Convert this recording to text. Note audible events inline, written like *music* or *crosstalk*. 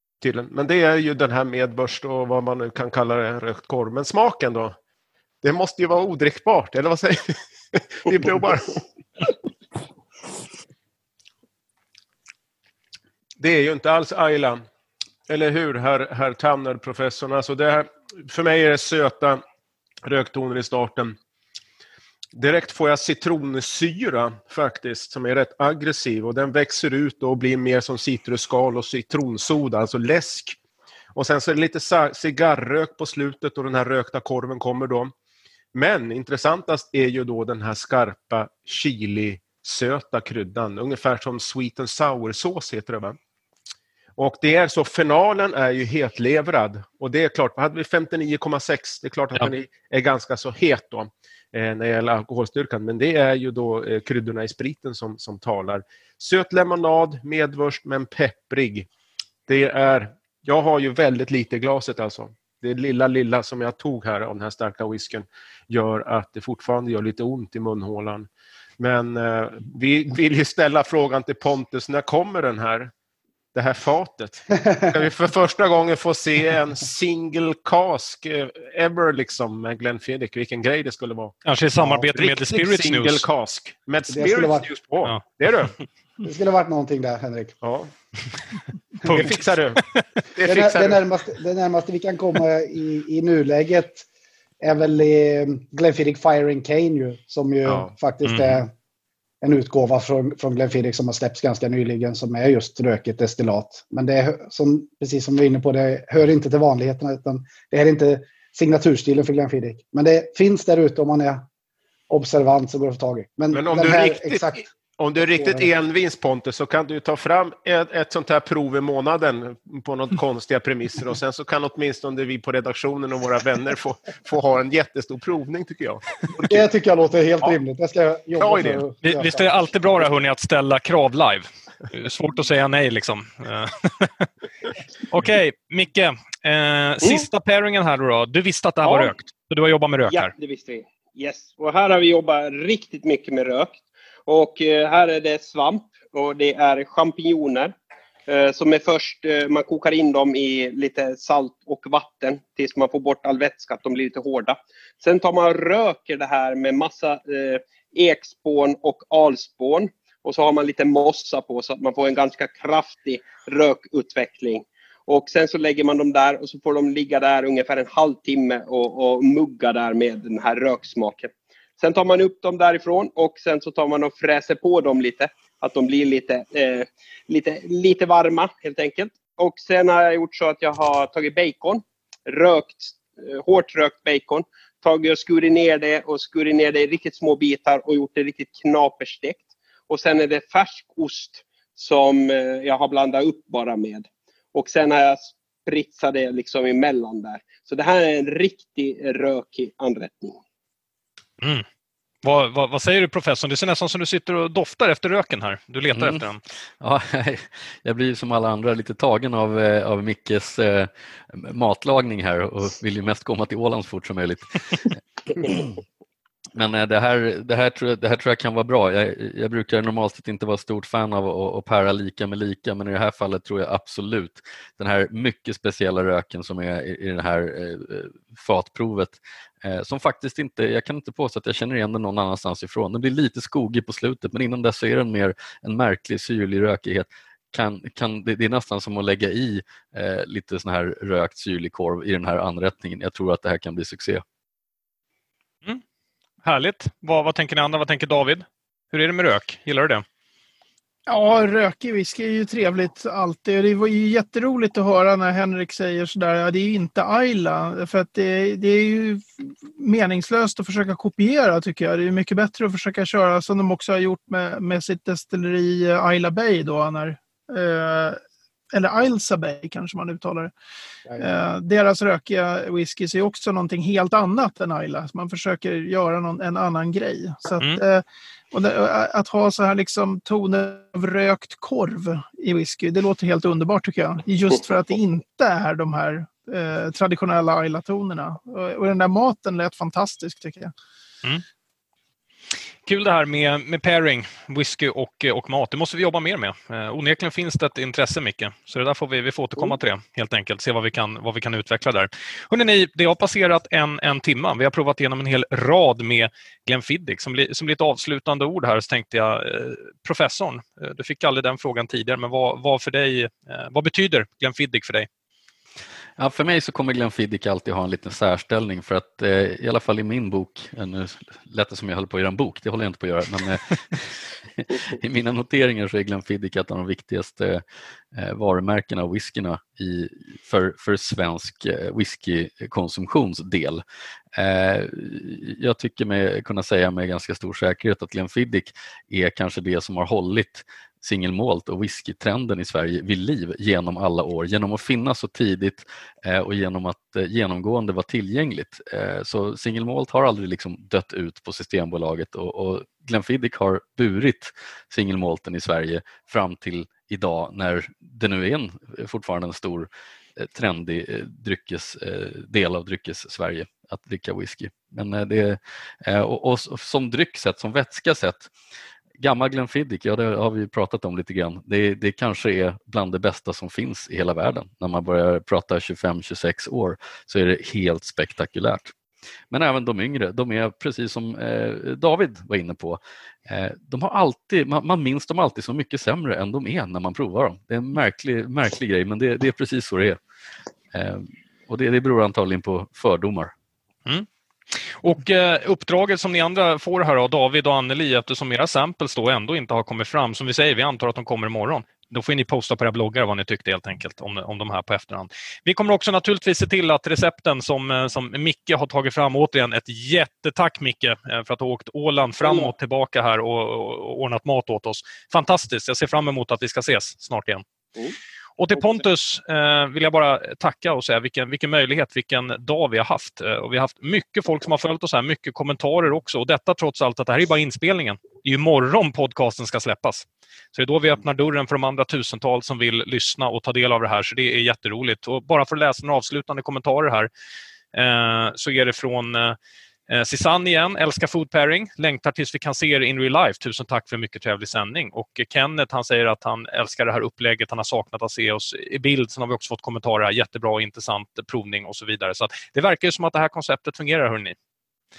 tydligen. Men det är ju den här medbörst och vad man nu kan kalla det, rökt korv. Men smaken då? Det måste ju vara odrickbart, eller vad säger du? Vi provar. Det är ju inte alls Ayla. Eller hur, herr, herr Tanner, professorn? Alltså det här, för mig är det söta röktoner i starten. Direkt får jag citronsyra faktiskt, som är rätt aggressiv och den växer ut och blir mer som citrusskal och citronsoda, alltså läsk. Och sen så är det lite cigarrök på slutet och den här rökta korven kommer då. Men intressantast är ju då den här skarpa chili-söta kryddan, ungefär som sweet and sour-sås heter det va? Och det är så, fenalen är ju hetlevrad och det är klart, hade vi 59,6? Det är klart att ja. den är, ganska så het då Eh, när det gäller alkoholstyrkan, men det är ju då eh, kryddorna i spriten som, som talar. Söt lemonad, medvurst men pepprig. Det är, jag har ju väldigt lite i glaset alltså. Det lilla, lilla som jag tog här av den här starka whiskyn gör att det fortfarande gör lite ont i munhålan. Men eh, vi vill ju ställa frågan till Pontus, när kommer den här? Det här fatet. Ska vi för första gången få se en single cask eh, ever liksom med Glenfiddich? Vilken grej det skulle vara. Kanske i samarbete ja, med The Spirits single News. cask. Med Spirits varit... News på. Ja. Det är du. *laughs* Det skulle varit någonting där, Henrik. Ja. *laughs* det fixar du. *laughs* Det, det, fixar det, närmaste, det närmaste vi kan komma i, i nuläget är väl eh, Glenfiddich Firing Cane ju, som ju ja. faktiskt mm. är en utgåva från, från Glenfiddich som har släppts ganska nyligen som är just rökigt destillat. Men det är som, precis som vi var inne på, det hör inte till vanligheterna utan det är inte signaturstilen för Glenfiddich. Men det finns där ute om man är observant så går det att få tag i. Men, Men om, du här, riktigt, exakt, om du är riktigt envins Pontus så kan du ta fram ett, ett sånt här prov i månaden på något *laughs* konstiga premisser och sen så kan åtminstone vi på redaktionen och våra vänner få, få ha en jättestor provning tycker jag. *laughs* Det tycker jag låter helt ja. rimligt. Jag ska jobba för det. Visst är det alltid bra det, hörni, att ställa krav live? Svårt att säga nej liksom. *laughs* Okej, okay, Micke. Eh, mm. Sista pairingen här då. Du visste att det här ja. var rökt. Så du har jobbat med rök här. Ja, det visste vi. Yes. Och här har vi jobbat riktigt mycket med rök. Och eh, här är det svamp och det är champinjoner eh, som är först, eh, man kokar in dem i lite salt och vatten tills man får bort all vätska, att de blir lite hårda. Sen tar man och röker det här med massa ekspån och alspån. Och så har man lite mossa på så att man får en ganska kraftig rökutveckling. Och sen så lägger man dem där och så får de ligga där ungefär en halvtimme och, och mugga där med den här röksmaken. Sen tar man upp dem därifrån och sen så tar man och fräser på dem lite. Att de blir lite, eh, lite, lite varma helt enkelt. Och sen har jag gjort så att jag har tagit bacon. Rökt, eh, hårt rökt bacon. Tagit och skurit ner det och skurit ner det i riktigt små bitar och gjort det riktigt knaperstekt. Och sen är det färskost som eh, jag har blandat upp bara med. Och sen har jag spritsat det liksom emellan där. Så det här är en riktig rökig anrättning. Mm. Vad, vad, vad, säger du professorn? Det ser nästan som du sitter och doftar efter röken här. Du letar mm. efter den. Ja, *laughs* jag blir som alla andra lite tagen av, eh, av Mickes eh, matlagning här och vill ju mest komma till Åland så fort som möjligt. Men eh, det här, det, här tror jag, det här tror jag kan vara bra. Jag, jag brukar normalt sett inte vara stort fan av att, att para lika med lika men i det här fallet tror jag absolut den här mycket speciella röken som är i, i det här eh, fatprovet eh, Eh, som faktiskt inte, jag kan inte påstå att jag känner igen den någon annanstans ifrån. Den blir lite skogig på slutet men innan dess är den mer en märklig syrlig rökighet. Kan, kan, det, det är nästan som att lägga i eh, lite sån här rökt syrlig korv i den här anrättningen. Jag tror att det här kan bli succé. Mm. Härligt. Vad, vad tänker ni andra? Vad tänker David? Hur är det med rök? Gillar du det? Ja, rökig whisky är ju trevligt alltid. Det var ju jätteroligt att höra när Henrik säger sådär, ja det är inte Ayla. För att det, det, är ju meningslöst att försöka kopiera tycker jag. Det är mycket bättre att försöka köra som de också har gjort med, med sitt destilleri eh, Ayla Bay då. När, eh, eller Ilsa Bay kanske man uttalar det. Eh, deras rökiga whiskys är också någonting helt annat än Ayla. Man försöker göra någon, en annan grej. Så att, mm. eh, och det, eh, att ha så här liksom toner av rökt korv i whisky, det låter helt underbart tycker jag. Just för att det inte är de här eh, traditionella Ayla-tonerna. Och, och den där maten lät fantastisk tycker jag. Mm. Kul det här med, med pairing, whisky och, och mat. Det måste vi jobba mer med. Eh, onekligen finns det ett intresse, Micke. Så det där får vi, vi får återkomma till det helt enkelt. Se vad vi kan, vad vi kan utveckla där. Hörrni, det har passerat en, en timme. Vi har provat igenom en hel rad med Glenfiddich. Som blir, som ett avslutande ord här så tänkte jag, eh, professorn, eh, du fick aldrig den frågan tidigare, men vad, vad, för dig, eh, vad betyder Glenfiddich för dig? Ja, för mig så kommer Glenn Fiddick alltid ha en liten särställning för att eh, i alla fall i min bok, eh, nu lät det som jag höll på att göra en bok, det håller jag inte på att göra, men eh, *laughs* i mina noteringar så är Glenn Fiddick ett av de viktigaste eh, varumärkena och whiskyna i, för, för svensk eh, whiskykonsumtionsdel. Eh, jag tycker mig kunna säga med ganska stor säkerhet att Glenn Fiddick är kanske det som har hållit single malt och whiskytrenden i Sverige vid liv genom alla år genom att finnas så tidigt eh, och genom att eh, genomgående vara tillgängligt. Eh, så single malt har aldrig liksom dött ut på Systembolaget och, och Glenfiddich har burit single malten i Sverige fram till idag när det nu är en, eh, fortfarande en stor eh, trendig eh, dryckes, del av dryckes-Sverige att dricka whisky. Men det, och, och som dryck sett, som vätska sett Gammal Glenfiddich, ja det har vi pratat om lite grann. Det, det kanske är bland det bästa som finns i hela världen. När man börjar prata 25-26 år så är det helt spektakulärt. Men även de yngre, de är precis som eh, David var inne på. Eh, de har alltid, man, man minns dem alltid så mycket sämre än de är när man provar dem. Det är en märklig, märklig grej men det, det är precis så det är. Eh, och det, det beror antagligen på fördomar. Mm. Och eh, uppdraget som ni andra får här av David och Anneli, eftersom era samples då ändå inte har kommit fram, som vi säger, vi antar att de kommer imorgon. Då får ni posta på era bloggar vad ni tyckte helt enkelt om, om de här på efterhand. Vi kommer också naturligtvis se till att recepten som, eh, som Micke har tagit fram, återigen ett jättetack Micke eh, för att du har åkt Åland fram och tillbaka här och, och ordnat mat åt oss. Fantastiskt, jag ser fram emot att vi ska ses snart igen. Mm. Och till Pontus eh, vill jag bara tacka och säga vilken, vilken möjlighet, vilken dag vi har haft. Eh, och vi har haft mycket folk som har följt oss här, mycket kommentarer också. Och detta trots allt att det här är bara inspelningen. Det är ju imorgon podcasten ska släppas. Så det är då vi öppnar dörren för de andra tusentals som vill lyssna och ta del av det här. Så det är jätteroligt. Och bara för att läsa några avslutande kommentarer här eh, så är det från Eh, Eh, Susanne igen, älskar food pairing, längtar tills vi kan se er in real life. Tusen tack för en mycket trevlig sändning. Och eh, Kenneth han säger att han älskar det här upplägget, han har saknat att se oss i bild. Sen har vi också fått kommentarer här, jättebra och intressant eh, provning och så vidare. Så det verkar som att det här konceptet fungerar. hörni.